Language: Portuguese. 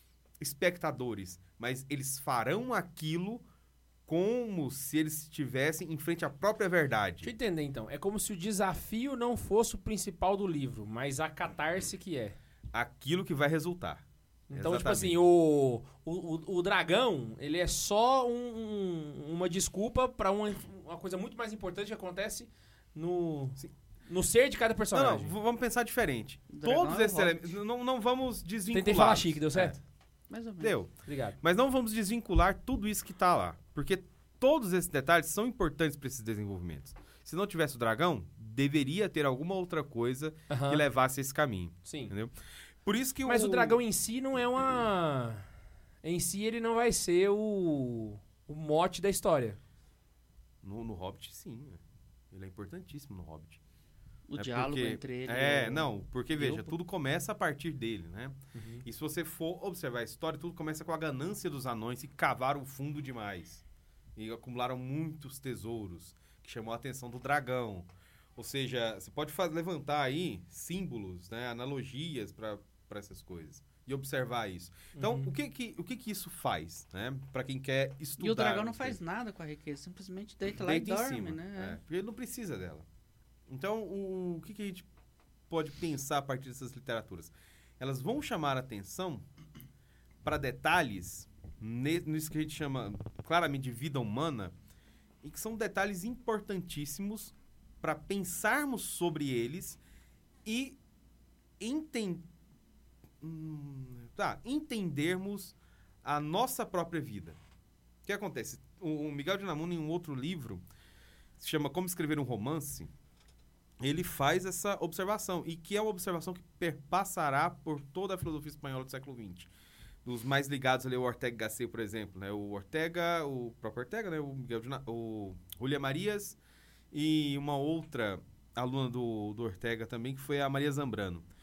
espectadores, mas eles farão aquilo como se eles estivessem em frente à própria Deixa eu verdade. entender então. É como se o desafio não fosse o principal do livro, mas a catarse que é. Aquilo que vai resultar. Então, tipo Exatamente. assim, o, o, o- o dragão, ele é só um- um- uma desculpa pra uma, uma coisa muito mais importante que acontece no, Sim. no ser de cada Não, não, personagem. v- vamos pensar diferente. Dragão Todos é o esses Hobbit. elementos. Não, não vamos desvincular. um Tentei falar chique, deu certo? É. Mais ou menos. Deu. Obrigado. Mas não vamos desvincular tudo isso que tá lá. Porque todos esses detalhes são importantes para esses desenvolvimentos. Se não tivesse o dragão, deveria ter alguma outra coisa Aham, que levasse a esse caminho. Sim. Por isso que Mas o dragão em si não é uma. Em si ele não vai ser o, o mote da história. No, no Hobbit, sim. né? Ele é importantíssimo no Hobbit. O É diálogo porque- entre ele. e É, o- não, porque né? eu- Uhum. veja, tudo começa a partir dele, né? E se você for observar a história, tudo começa com a ganância dos anões que cavaram fundo demais. E acumularam muitos tesouros, que chamou a atenção do dragão. Ou seja, você pode faz- levantar aí símbolos, né, analogias para essas coisas. E observar isso. Então, o, que, que, o que, que isso faz, né? Para quem quer estudar. Uhum. E o dragão não os temas? faz nada com a riqueza, simplesmente deita lá Deita e em dorme, cima. né? é, porque ele não precisa dela. Então, o, o que, que a gente pode pensar a partir dessas literaturas? Elas vão chamar a atenção para detalhes ne- nisso que a gente chama claramente de vida humana e que são detalhes importantíssimos para pensarmos sobre eles e enten... hum, tá, entendermos a nossa própria vida. O que acontece? O, o Miguel de Namuno, em um outro livro, se chama Como Escrever um Romance, ele faz essa observação, e que é uma observação que perpassará por toda a filosofia espanhola do século XX. Dos mais ligados ali, o Ortega Gasset, por exemplo, né? O Ortega, o próprio Ortega, né? O, Miguel de Na... o Julia Marias e uma outra aluna do, do Ortega também, que foi a Maria Zambrano.